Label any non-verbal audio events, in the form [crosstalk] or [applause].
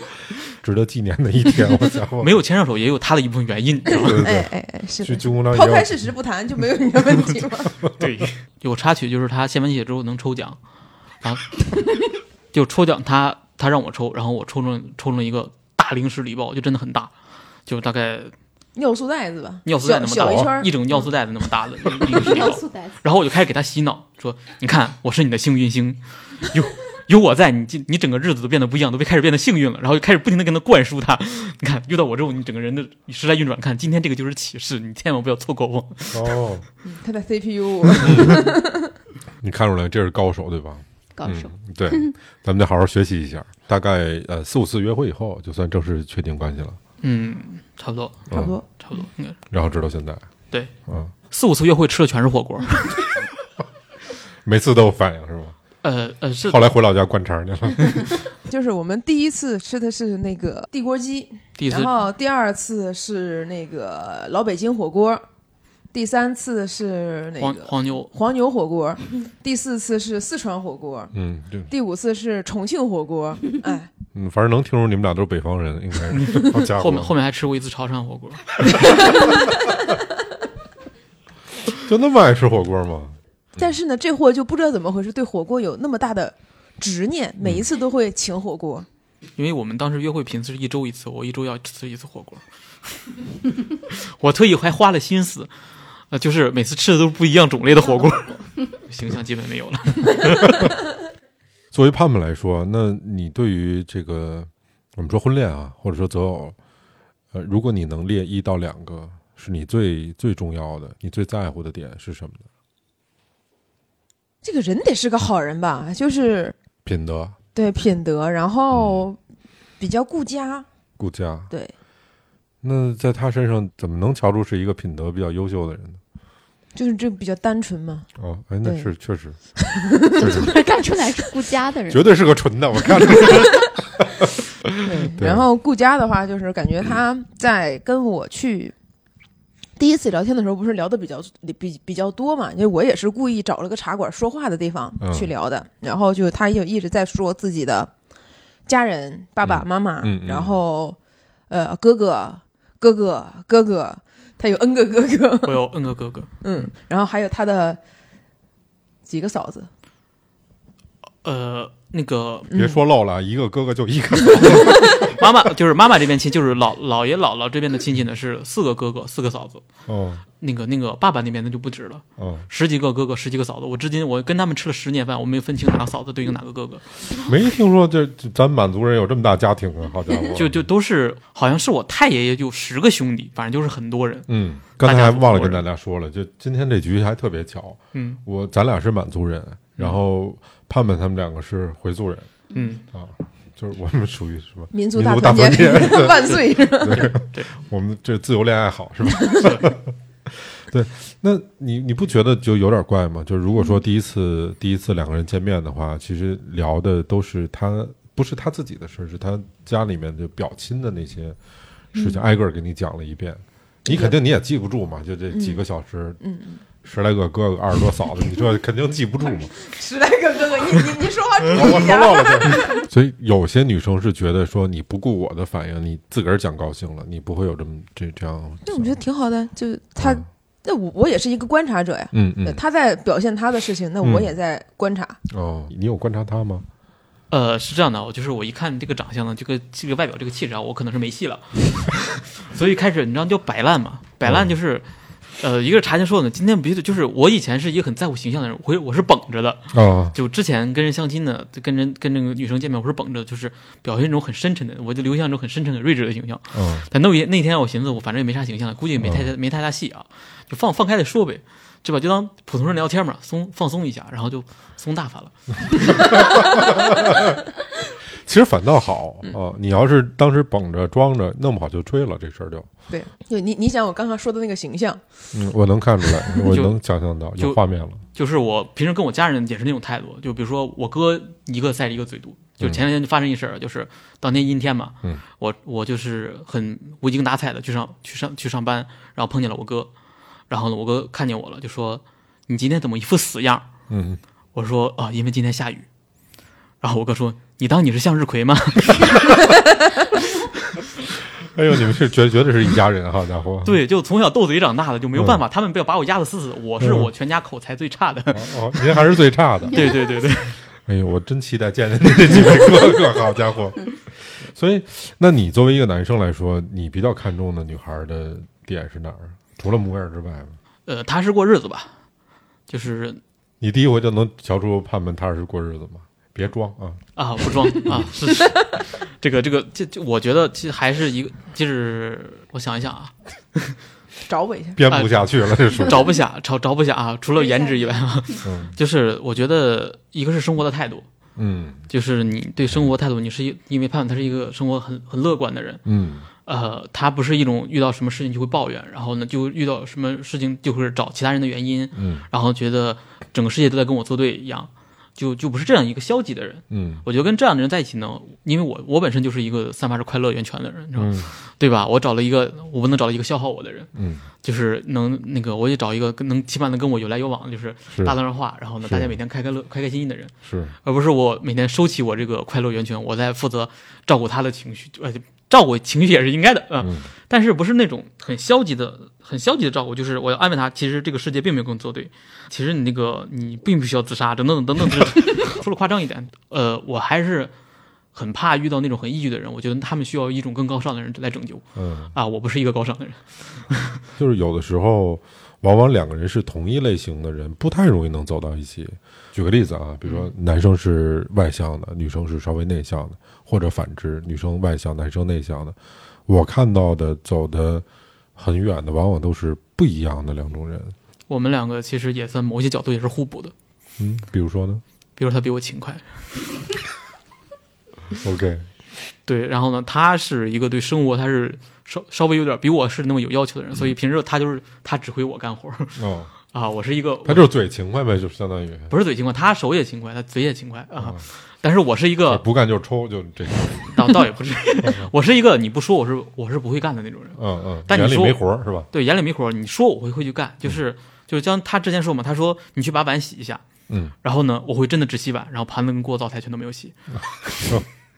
值得纪念的一天，我家伙没有牵上手也有他的一部分原因，你知道吗？对对哎对，哎哎，是去的。军工章抛也开有事实不谈，就没有你的问 [laughs] 题了。对， [laughs] 有插曲就是他献完血之后能抽奖，啊，就抽奖他他让我抽，然后我抽中抽中一个大零食礼包，就真的很大，就大概尿素袋子吧，尿素袋那么小小哦一圈大，儿一嗯整尿素袋子那么大 [laughs] 的零食礼要包。素嗯袋子，然后我就开始给他洗脑，说：“你看，我是你的幸运星，有有我在，你今你整个日子都变得不一样，都被开始变得幸运了。”然后就开始不停的跟他灌输他：“ [laughs] 你看，遇到我之后，你整个人的时来运转，看今天这个就是启示，你千万不要错过我。哦，嗯他的 [laughs] CPU 你看出来这是高手对吧？高手， [laughs] 嗯，对，咱们得好好学习一下。大概呃四五次约会以后，就算正式确定关系了，”嗯，差不多，差不嗯，多。差不多，应该是然后直到现在，对，嗯，四五次约会吃的全是火锅。每次都有反应是吗？呃呃，是后来回老家灌肠去了，就是我们第一次吃的是那个地锅鸡，第一次然后第二次是那个老北京火锅，第三次是那黄个黄牛，黄牛火锅，第四次是四川火锅，嗯，就第五次是重庆火锅。哎，嗯，反正能听出你们俩都是北方人，应该是好家伙，后面后面还吃过一次潮汕火锅。就那么爱吃火锅吗？但是呢，这货就不知道怎么回事，对火锅有那么大的执念，每一次都会请火锅。因为我们当时约会频次是一周一次，我一周要吃一次火 [laughs] 锅，我特意还花了心思，呃，就是每次吃的都是不一样种类的 [laughs] 火锅，形象基本没有了。作为盼盼来说，那你对于这个我们说婚恋啊，或者说择偶，呃，如果你能列一到两个是你最最重要的、你最在乎的点是什么呢？这个人得是个好人吧？就是品德、对品德，然后比较顾家，顾家。对，那在他身上怎么能瞧出是一个品德比较优秀的人呢？就是这比较单纯嘛。哦，哎，那对是确实，就从这看出来是顾家的人，绝对是个纯的，我看着。对嗯然后顾佳的话，就是感觉他在跟我去第一次聊天的时候，不是聊的比较比比较多嘛？因为我也是故意找了个茶馆说话的地方嗯去聊的。然后就他就一直在说自己的家人、爸爸妈妈，嗯嗯嗯然后呃哥哥、哥哥、哥哥，他有 N 个哥哥， [laughs] 我有 N 个哥哥，嗯，然后还有他的几个嫂子，呃，那个别说漏了啊，一个哥哥就一个。 [laughs] 妈妈就是妈妈这边亲，就是老姥爷姥姥这边的亲戚呢是四个哥哥，四个嫂子。哦那个那个爸爸那边的就不止了，哦，十几个哥哥，十几个嫂子。我至今我跟他们吃了十年饭，我没有分清哪个嫂子对应哪个哥哥，没听说这这咱满族人有这么大家庭啊，好家伙！就就都是好像是我太爷爷就十个兄弟，反正就是很多人。嗯，刚才还忘了跟大家说了，就今天这局还特别巧，嗯我咱俩是满族人，然后盼盼他们两个是回族人嗯，啊，就是我们属于什么民族族大大团团结 [laughs] 万岁！我们这自由恋爱好是吧？ [laughs] 对，那你你不觉得就有点怪吗？就是如果说第一次、第一次两个人见面的话，其实聊的都是他不是他自己的事儿，是他家里面就表亲的那些事情，挨个儿给你讲了一遍。你肯定你也记不住嘛，就这几个小时，嗯十来个哥哥，二十多嫂子，你这肯定记不住嘛。十来个哥哥，你你你说话注我我说意点。漏了对。 [laughs] 所以有些女生是觉得说你不顾我的反应，你自个儿讲高兴了，你不会有这么这这样。那我觉得挺好的，就他嗯，那、我我也是一个观察者呀。嗯嗯对，他在表现他的事情，那我嗯也在观察。哦，你有观察他吗？呃，是这样的，我就是我一看这个长相呢，这个这个外表这个气质啊，我可能是没戏了， [laughs] 所以开始你知道就摆烂嘛，摆烂就是，呃，一个是茶前说呢，今天必须得就是我以前是一个很在乎形象的人，我会我是绷着的，哦，就之前跟人相亲呢，跟人跟这个女生见面，我是绷着，就是表现那种很深沉的，我就留下那种很深沉很睿智的形象。嗯，但那天那天我寻思，我反正也没啥形象，估计也没太大、没太大戏啊，就放放开了说呗，对吧？就当普通人聊天嘛，松放松一下，然后就松大发了。其实反倒好啊。你要是当时绷着装着，弄不好就吹了这事儿就。对，就你你想我刚刚说的那个形象，嗯，我能看出来，我就能想象到有就画面了。就是我平时跟我家人也是那种态度，就比如说我哥一个赛一个嘴毒，就前两天就发生一事儿，就是当天阴天嘛，嗯我我就是很无精打采的去上去上去上班，然后碰见了我哥，然后呢我哥看见我了就说你今天怎么一副死样儿？嗯，我说啊、因为今天下雨。然后我哥说你当你是向日葵吗？！哎呦，你们是绝绝对是一家人，好家伙对，就从小斗嘴长大的，就没有嗯办法，他们不要把我压得死死，我是嗯我全家口才最差的。哦，哦，您还是最差的。 [laughs] 对对对对，哎呦，我真期待见见您这几位哥哥，好家伙！所以，那你作为一个男生来说，你比较看重的女孩的点是哪儿？除了模样之外， [laughs] 呃，踏实过日子吧，就是你第一回就能瞧出盼盼踏实过日子吗？别装啊！啊，不装啊，是 [laughs] 是，这个这个，这这，我觉得其实还是一个，就是我想一想啊，找我一下。编不下去了，这属于找不下，找找不下啊，除了颜值以外啊，嗯 [laughs] 就是我觉得一个是生活的态度，嗯就是你对生活态度，你是一因为盼盼他是一个生活很很乐观的人，嗯呃，他不是一种遇到什么事情就会抱怨，然后呢就遇到什么事情就会找其他人的原因，嗯然后觉得整个世界都在跟我作对一样，就就不是这样一个消极的人。嗯我觉得跟这样的人在一起呢，因为我我本身就是一个散发着快乐源泉的人，你知道吗？嗯对吧？我找了一个，我不能找一个消耗我的人，嗯，就是能那个，我也找一个跟能起码能跟我有来有往，就是是大段话，然后呢，是大家每天开开乐、开开心心的人，是而不是我每天收起我这个快乐源泉，我在负责照顾他的情绪，呃，照顾情绪也是应该的，嗯，嗯但是不是那种很消极的、很消极的照顾，就是我要安慰他，其实这个世界并没有跟我作对，其实你那个你并不需要自杀，等等等等，就是 [laughs] 说了夸张一点，呃，我还是很怕遇到那种很抑郁的人，我觉得他们需要一种更高尚的人来拯救。嗯，啊，我不是一个高尚的人。就是有的时候，往往两个人是同一类型的人，不太容易能走到一起。举个例子啊，比如说男生是外向的，女生是稍微内向的，或者反之，女生外向，男生内向的。我看到的走的很远的，往往都是不一样的两种人。我们两个其实也算某些角度也是互补的，嗯，比如说呢比如他比我勤快， ？OK，对，然后呢，他是一个对生活他是稍稍微有点比我是那么有要求的人，所以嗯平时他就是他指挥我干活儿 [laughs] 哦，啊，我是一个他就是嘴勤快呗，就相当于我不是嘴勤快，他手也勤快，他嘴也勤快啊哦，但是我是一个不干就抽，就这个。倒倒也不是， [laughs] 我是一个你不说我是我是不会干的那种人，嗯嗯，但你眼里说没活儿是吧？对，眼里没活儿，你说我会会去干，就是就是像他之前说嘛，他说你去把碗洗一下，嗯，然后呢，我会真的只洗碗，然后盘子跟锅灶台全都没有 [laughs] 洗。